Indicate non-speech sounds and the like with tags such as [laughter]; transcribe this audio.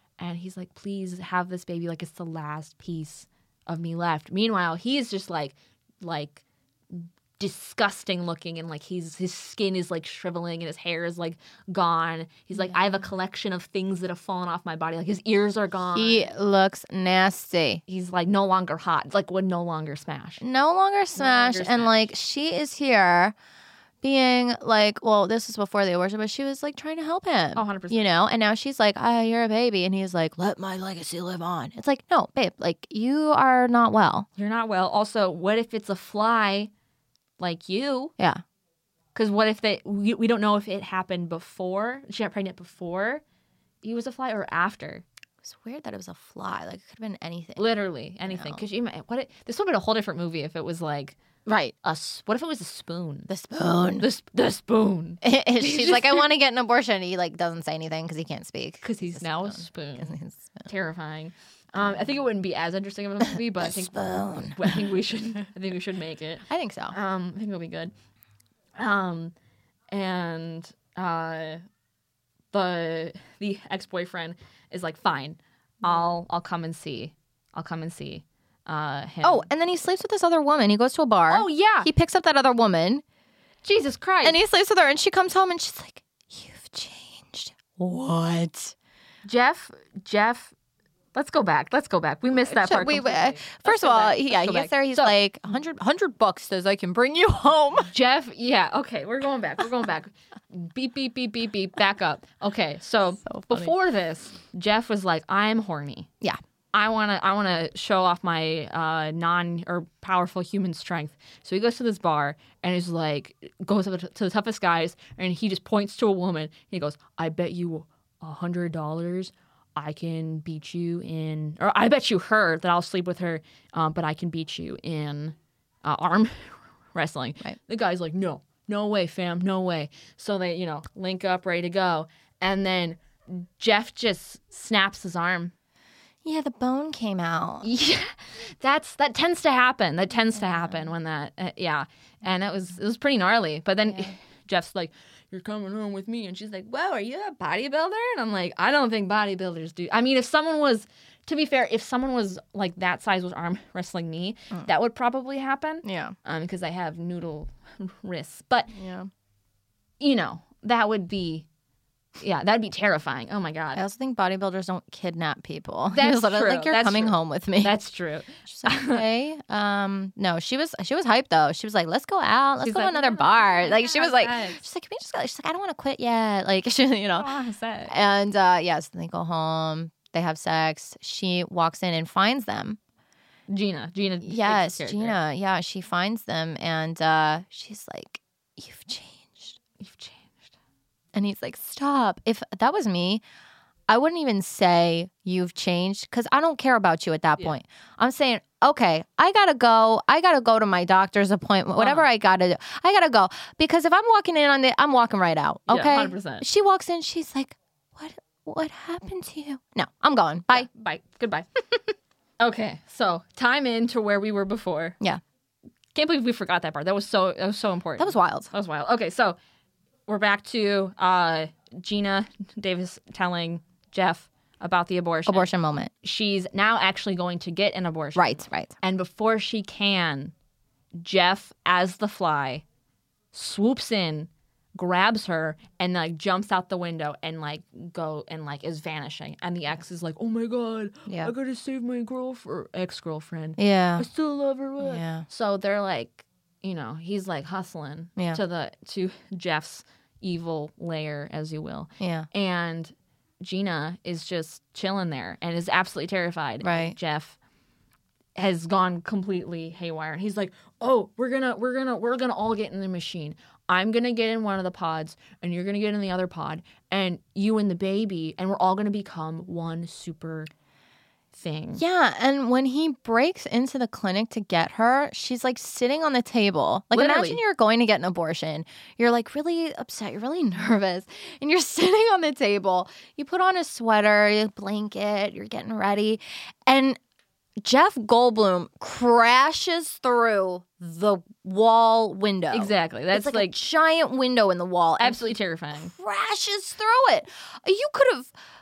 and he's like please have this baby like it's the last piece of me left meanwhile he's just like like disgusting looking and like he's his skin is like shriveling and his hair is like gone. He's like, I have a collection of things that have fallen off my body. Like his ears are gone. He looks nasty. he's like no longer hot. Like would no longer smash. no longer smash and smash. like she is here being like well this was before the abortion but she was like trying to help him Oh, 100%. you know and now she's like ah you're a baby and he's like let my legacy live on it's like no babe like you are not well You're not well. Also, what if it's a fly like you? yeah Because what if they we, we don't know if it happened before she got pregnant before he was a fly or after. it's weird that it was a fly like it could have been anything Literally anything. Because you might- what it, this would have been a whole different movie if it was like right a s- what if it was a spoon? [laughs] the spoon The, sp- the spoon. [laughs] she's like i [laughs] want to get an abortion he like doesn't say anything because he can't speak Because he's a now a [laughs] spoon. terrifying. Um, I think it wouldldn't be as interesting of [laughs] a movie, but I think spoon I think we should [laughs] I think we should make it. i think so Um, I think it'll be good. Um, and uh, the the ex boyfriend is like, fine, I'll I'll come and see, I'll come and see, uh, him. oh and then he sleeps with this other woman he goes to a bar oh yeah, he picks up that other woman Jesus Christ, And he sleeps with her, and she comes home and she's like, You've changed. What? Jeff Jeff. Let's go back. Let's go back. We missed that So part. we, uh, completely. first of go all, back. he- Let's yeah, go he back. gets there. He's So- like, 100, 100 bucks says I can bring [laughs] you home. Jeff, yeah, okay, we're going back. We're going back. beep, beep, beep, beep, beep, back up. Okay, so, funny. before this, Jeff was like, I'm horny. Yeah. I wanna I wanna show off my uh, non or powerful human strength. So he goes to this bar and is like goes up to the toughest guys and he just points to a woman and he goes, I bet you a hundred dollars I can beat you in, or I bet you her that I'll sleep with her, um, but I can beat you in uh, arm [laughs] wrestling. Right. The guy's like, no, no way, fam, no way. So they, you know, link up, ready to go. And then Jeff just snaps his arm. [laughs] Yeah, the bone came out. Yeah, that's that tends to happen. That tends to happen when that, uh, yeah. And it was it was pretty gnarly. But then [laughs] Jeff's like, "You're coming home with me," and she's like, "Well, are you a bodybuilder?" And I'm like, "I don't think bodybuilders do." I mean, if someone was, to be fair, if someone was like that size was arm [laughs] wrestling me, that would probably happen. Yeah. Um, because I have noodle [laughs] wrists. But Yeah. you know, that would be, yeah, that'd be terrifying. Oh my I god, also think bodybuilders don't kidnap people. [laughs] He That's was literally true. Like you're That's coming true. home with me. that's true. [laughs] She's like, okay. um, no, she was she was hyped though. She was like, let's go out. Let's She's go to like, another "Yeah, bar. Like she yeah, was like, yes. she's like, can we just go? She's like, I don't want to quit yet. Like [laughs] she, you know. Oh, sad. And uh, yeah, so they go home. They have sex. She walks in and finds them. Gina, Gina. takes the Yes, character. Gina. Yeah, she finds them and uh, she's like, you've changed. You've changed. And he's like, stop. If that was me, I wouldn't even say you've changed because I don't care about you at that Yeah. point. I'm saying, okay, I gotta go. I gotta go to my doctor's appointment, whatever Uh-huh. I gotta do. I gotta go because if I'm walking in on the, I'm walking right out. Yeah, Okay. 100%. She walks in, she's like, what? What happened to you? No, I'm going. Bye. Bye. Goodbye. okay, so time in to where we were before. Yeah. Can't believe we forgot that part. That was so that was so important. That was wild. that was wild. Okay, so we're back to uh, Gina Davis telling Jeff about the abortion. Abortion moment. She's now actually going to get an abortion. Right. Right. And before she can, Jeff, as the fly, swoops in, grabs her, and like jumps out the window and like go and like is vanishing. And the ex is like, "Oh my god, Yeah. I gotta save my girlfriend, ex girlfriend. Yeah. I still love her." blah." Yeah. So they're like, you know, he's like hustling Yeah. to the to Jeff's evil lair, as you will, Yeah. and. Gina is just chilling there and is absolutely terrified. And Right. Jeff has gone completely haywire and he's like oh we're gonna we're gonna we're gonna all get in the machine i'm gonna get in one of the pods and you're gonna get in the other pod and you and the baby and we're all gonna become one super thing Yeah, and when he breaks into the clinic to get her, she's like sitting on the table. Like Literally. imagine you're going to get an abortion. You're like really upset, you're really [laughs] nervous, and you're [laughs] sitting on the table. You put on a sweater, a blanket, you're getting ready, and Jeff Goldblum crashes through the wall window. exactly that's It's like, like, a giant window in the wall. and absolutely terrifying crashes through it. You could have.